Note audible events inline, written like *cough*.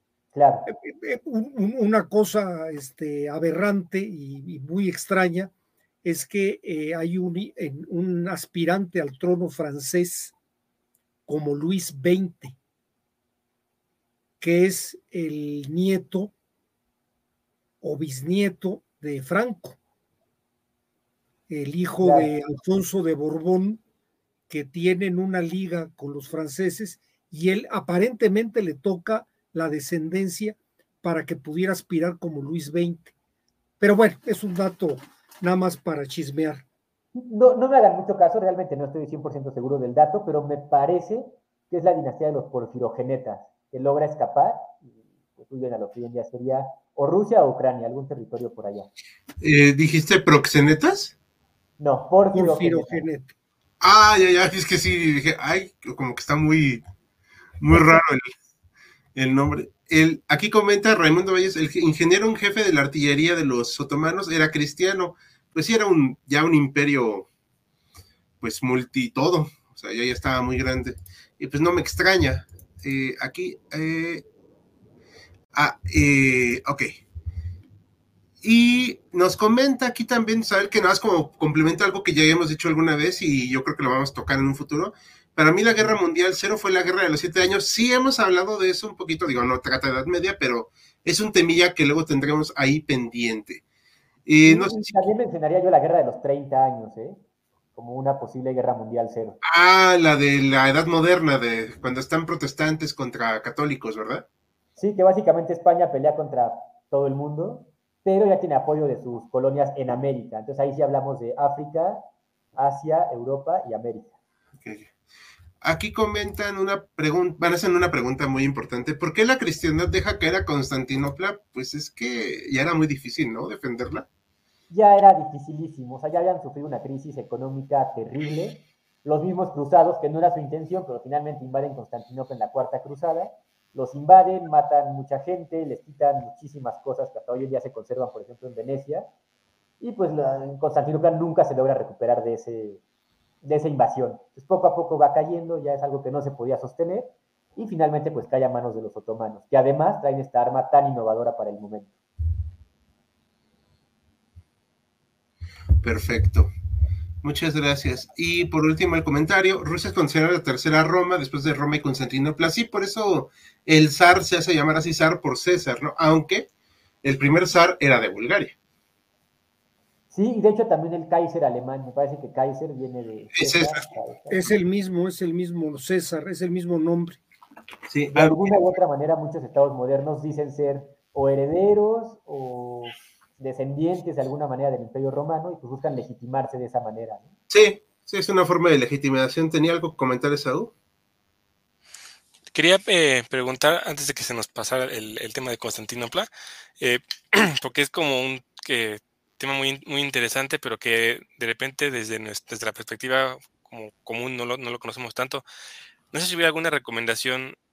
Claro. Eh, eh, una cosa este, aberrante y, muy extraña es que eh, hay un, un, aspirante al trono francés como Luis XX, que es el nieto o bisnieto de Franco, el hijo de Alfonso de Borbón, que tienen una liga con los franceses y él aparentemente le toca la descendencia para que pudiera aspirar como Luis XX. Pero bueno, es un dato nada más para chismear. No, no me hagan mucho caso, realmente no estoy 100% seguro del dato, pero me parece que es la dinastía de los porfirogenetas, que logra escapar, y pues bien a lo que hoy en día sería o Rusia o Ucrania, algún territorio por allá. Eh, ¿Dijiste proxenetas? No, porfirogenetas. Ah, ya, ya, es que sí, dije, ay, como que está muy, muy raro el, nombre. El, aquí comenta Raimundo Valles, el ingeniero en jefe de la artillería de los otomanos era cristiano, pues sí era un, ya un imperio, pues multi todo, o sea, ya, ya estaba muy grande. Y pues no me extraña. Eh, aquí, eh, ah, eh, ok. Y nos comenta aquí también, saber que nada más como complementa algo que ya hemos dicho alguna vez y yo creo que lo vamos a tocar en un futuro. Para mí la guerra mundial cero fue la guerra de los siete años. Sí hemos hablado de eso un poquito, digo, no trata de Edad Media, pero es un temilla que luego tendremos ahí pendiente. No También mencionaría yo la guerra de los 30 años, ¿eh? como una posible guerra mundial cero. Ah, la de la Edad Moderna, de cuando están protestantes contra católicos, ¿verdad? Sí, que básicamente España pelea contra todo el mundo pero ya tiene apoyo de sus colonias en América. Entonces ahí sí hablamos de África, Asia, Europa y América. Aquí comentan una pregunta, van a hacer una pregunta muy importante. ¿Por qué la cristiandad deja caer a Constantinopla? Pues es que ya era muy difícil, ¿no? Defenderla. Ya era dificilísimo, o sea, ya habían sufrido una crisis económica terrible. Los mismos cruzados, que no era su intención, pero finalmente invaden Constantinopla en la Cuarta Cruzada los invaden, matan mucha gente, les quitan muchísimas cosas que hasta hoy en día se conservan, por ejemplo, en Venecia, y pues en Constantinopla nunca se logra recuperar de, ese, de esa invasión. Pues poco a poco va cayendo, ya es algo que no se podía sostener, y finalmente pues cae a manos de los otomanos, que además traen esta arma tan innovadora para el momento. Perfecto. Muchas gracias. Y por último, el comentario: Rusia es considerada la tercera Roma después de Roma y Constantinopla. Sí, por eso el zar se hace llamar así zar por César, ¿no? Aunque el primer zar era de Bulgaria. Sí, y de hecho también el Kaiser alemán, me parece que Kaiser viene de. César. Es el mismo, es el mismo César, es el mismo nombre. Sí, de alguna u otra manera, muchos estados modernos dicen ser o herederos o descendientes de alguna manera del Imperio Romano y pues buscan legitimarse de esa manera. Sí, sí, es una forma de legitimación. ¿Tenía algo que comentar, Esaú? Quería eh, preguntar, antes de que se nos pasara el, tema de Constantinopla, eh, *clears throat* porque es como un tema muy, muy interesante, pero que de repente desde, nuestra, la perspectiva como común no lo, no lo conocemos tanto. No sé si hubiera alguna recomendación,